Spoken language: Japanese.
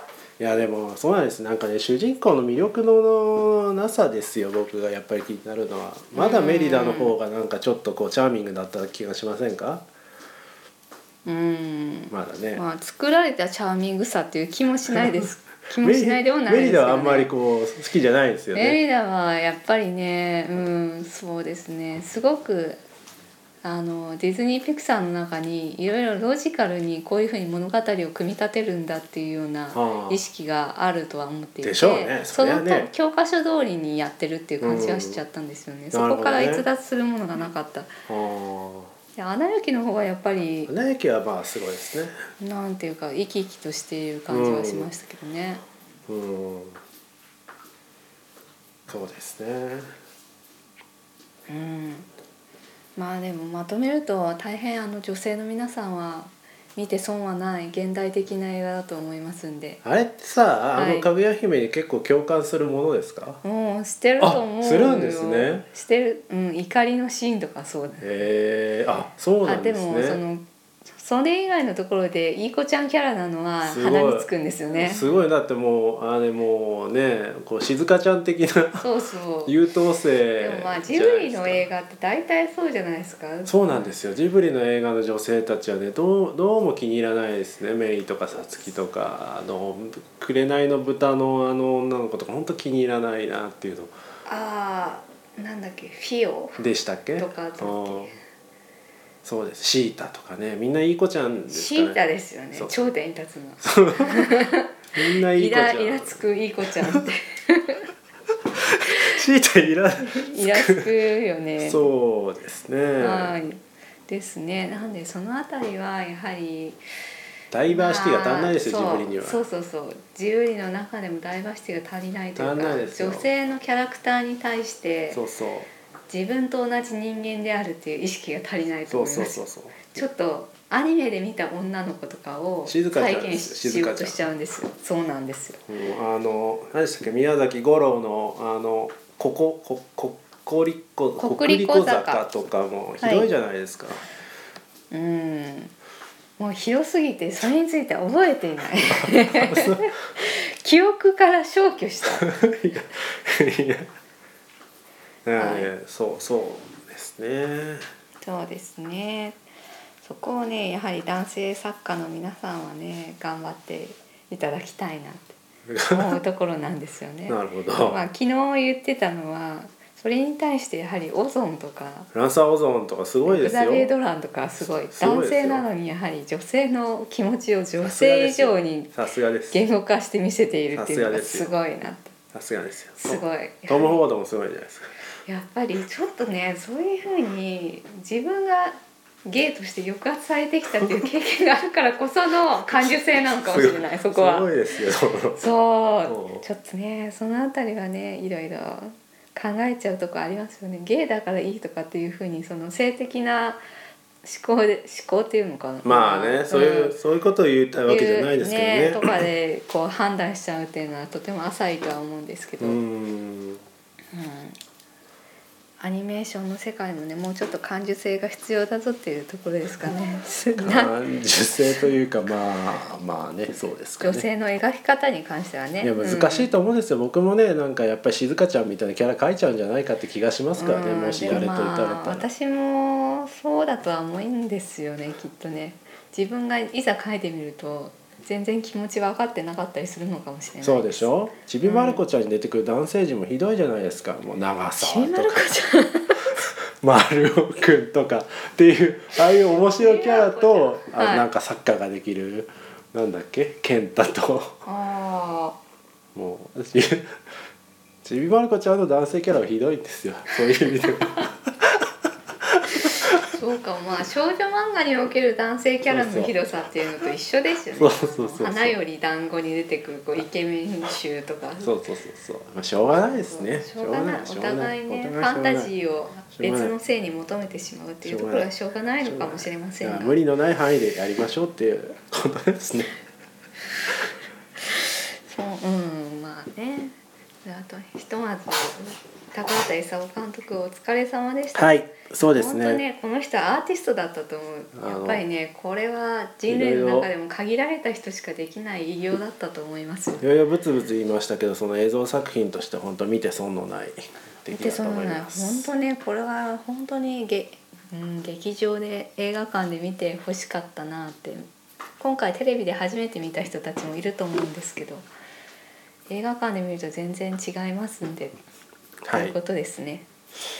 いやでもそうなんですなんかね主人公の魅力のなさですよ僕がやっぱり気になるのはまだメリダの方がなんかちょっとこうチャーミングだった気がしませんかうん。まだね、 まあ作られたチャーミングさっていう気もしな いです。気もメリしないでもないでメリすよね。ダはあんまりこう好きじゃないですよメねリダはやっぱりねうんそうですねすごくあのディズニー・ピクサーの中にいろいろロジカルにこういうふうに物語を組み立てるんだっていうようなはあ意識があるとは思っていてでしょうねそそりゃのね教科書通りにやってるっていう感じはしちゃったんですよね、んそこかならるほどね逸脱するものがなかった。あでアナ雪の方がやっぱりあ。ナイキはまあすごいですね。なんていうか生き生きとしている感じはしましたけどね。うん。そうですね。うんまあでもまとめると大変あの女性の皆さんは見て損はない現代的な映画だと思いますんで。あれってさ、あはのいかぐや姫に結構共感するものですか。もうしてると思うあよ。するんですね。してる、うん、怒りのシーンとかそうだね。へえあ、そうなあんでですもそね。のそれ以外のところでいい子ちゃんキャラなのはすごい鼻につくんですよね。すごいだってもうあれもうねこう静香ちゃん的 なそうそう。優等で生もまあじジゃなブいでリすかの映画って大体そうじゃないですか。そうなんですよジブリの映画の女性たちはねどうどうも気に入らないですねメイとかサツキとかあの「紅の豚」のあの女の子とか本当気に入らないなっていうのああなんだっけフィオでしたっけとかだっけうんそうですシータとかねみんないい子ちゃんですシーかタねですよねそう頂点に立つのみんないいイ子ちゃラんイラつくいい子ちゃん ってシータいらイラつくよねそうですはねいですねなんでそのあたりはやはりダイバーシティが足んないですよまあジブリにはそうそうそうそうジブリの中でもダイバーシティが足りないという足かんないですよ女性のキャラクターに対してそうそう自分と同じ人間であるっていう意識が足りないとそう思いそうまそうすそうちょっとアニメで見た女の子とかを静香ちゃん再現し静し香ちゃんようとしちゃうんですよそうなんですようんあの何でしたっけ宮崎五郎のあのこここここりこ国立小坂坂とかもひどいじゃないですか、うんもう広すぎてそれについて覚え ていない記憶から消去した い、やいやなんで、はそうそうですね そうですねそこをねやはり男性作家の皆さんはね頑張っていただきたいなって思うところ なんですよね。なるほど、まあ、昨日言ってたのはそれに対してやはりオゾンとかランサーオゾーンとかすごいエでクすザベーよドランとかすごいすごい男ですよ性なのにやはり女性の気持ちを女性以上にさすがですよ言語化して見せているっていうのがすごいなってさすがですよすごいトム・フォードもすごいじゃないですかやっぱりちょっとねそういうふうに自分がゲイとして抑圧されてきたっていう経験があるからこその感受性なのかもしれないそこすごはいですよ そううんちょっとねそのあたりはねいろいろ考えちゃうとこありますよねゲイだからいいとかっていうふうにその性的な思考で思考っていうのかなまあねそういう、んそういうことを言いたいわけじゃないですけどねいうとかでこう判断しちゃうっていうのはとても浅いとは思うんですけど、うんうんアニメーションの世界もねもうちょっと感受性が必要だぞっていうところですかねな感受性というかまあまあねそうですか女ね。性の描き方に関してはねいや難しいでと思うんですよ、僕もねなんかやっぱり静香ちゃんみたいなキャラ描いちゃうんじゃないかって気がしますからね、もしやれと言ったらまあ、私もそうだとは思うんですよねきっとね自分がいざ描いてみると全然気持ち分かってなかったりするのかもしれないそうでしょちびまる子ちゃんに出てくる男性陣もひどいじゃないですか、もう長澤とか丸尾くんとかっていうああいう面白いキャラと、 ちびまる子ちゃんはあいなんかサッカーができるなんだっけ健太とあもうちちびまる子ちゃんの男性キャラはひどいんですよそういう意味では。あそうかまあ少女漫画における男性キャラのひどさっていうのと一緒ですよねそうそうそうそう花より団子に出てくるこうイケメン集とかそうそうそうそう、まあ、しょうがないですね。しょうがないお互いねファンタジーを別の性に求めてしまうっていうところはしょうがないのかもしれませんいがや無理のない範囲でやりましょうっていうことですね。そううんまあねであとひとまず高畑勲監督お疲れ様でした、はい、そうです本当ね。ねこの人はアーティストだったと思あのうやっぱりねこれは人類の中でも限られた人しかできない偉業だったと思いますいろいろブツブツ言いましたけど、その映像作品として本当見て損のない出見来てだとそうな思いのよます。本当ねこれは本当にげ、うん、劇場で映画館で見てほしかったなって今回テレビで初めて見た人たちもいると思うんですけど映画館で見ると全然違いますんで、はといういこ、とですね